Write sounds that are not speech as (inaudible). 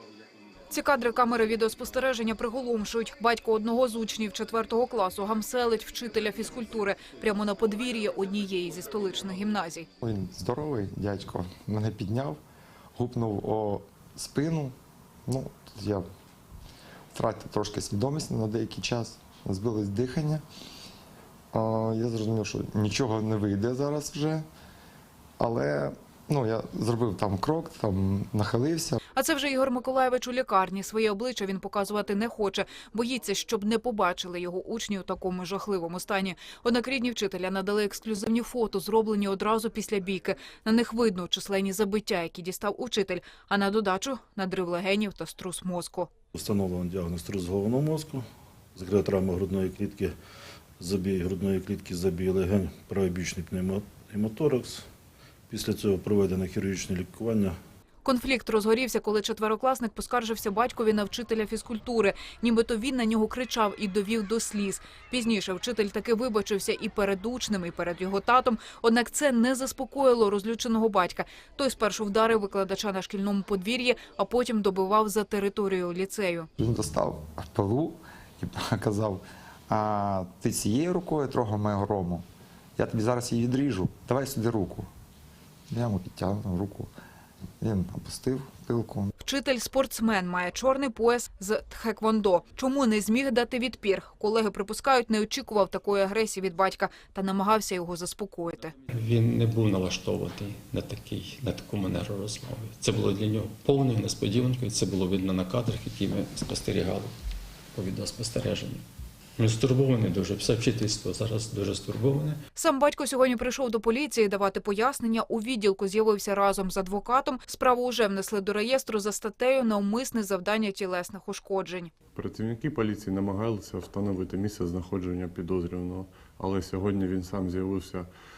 Ці кадри камери відеоспостереження приголомшують. Батько одного з учнів четвертого класу гамселить вчителя фізкультури прямо на подвір'ї однієї зі столичних гімназій. Він здоровий дядько, мене підняв, гупнув о спину. Ну, я втратив трошки свідомість на деякий час, збилось дихання. Я зрозумів, що нічого не вийде зараз вже. Але ну, я зробив там крок, там нахилився. А це вже Ігор Миколаєвич у лікарні. Своє обличчя він показувати не хоче. Боїться, щоб не побачили його учні у такому жахливому стані. Однак рідні вчителя надали ексклюзивні фото, зроблені одразу після бійки. На них видно численні забиття, які дістав учитель, а на додачу надрив легенів та струс мозку. Встановлено діагноз струс головного мозку, закрита травма грудної клітки, забій грудної клітки, забій легень, правобічний пневмоторакс. Після цього проведено хірургічне лікування. Конфлікт розгорівся, коли четверокласник поскаржився батькові на вчителя фізкультури. Нібито він на нього кричав і довів до сліз. Пізніше вчитель таки вибачився і перед учнем, і перед його татом. Однак це не заспокоїло розлюченого батька. Той спершу вдарив викладача на шкільному подвір'ї, а потім добивав за територію ліцею. Він достав пилу і (laughs) казав: а ти цією рукою трогав мою грому, я тобі зараз її відріжу, давай сюди руку. Я йому підтягнув руку. Він опустив пилку. Вчитель спортсмен має чорний пояс з тхеквондо. Чому не зміг дати відпір? Колеги припускають, не очікував такої агресії від батька та намагався його заспокоїти. Він не був налаштований на такий, на таку манеру розмови. Це було для нього повною несподіванкою. Це було видно на кадрах, які ми спостерігали по відеоспостереженню. Він стурбований дуже. Все вчительство зараз дуже стурбоване. Сам батько сьогодні прийшов до поліції давати пояснення. У відділку з'явився разом з адвокатом. Справу вже внесли до реєстру за статтею навмисне завдання тілесних ушкоджень. Працівники поліції намагалися встановити місце знаходження підозрюваного, але сьогодні він сам з'явився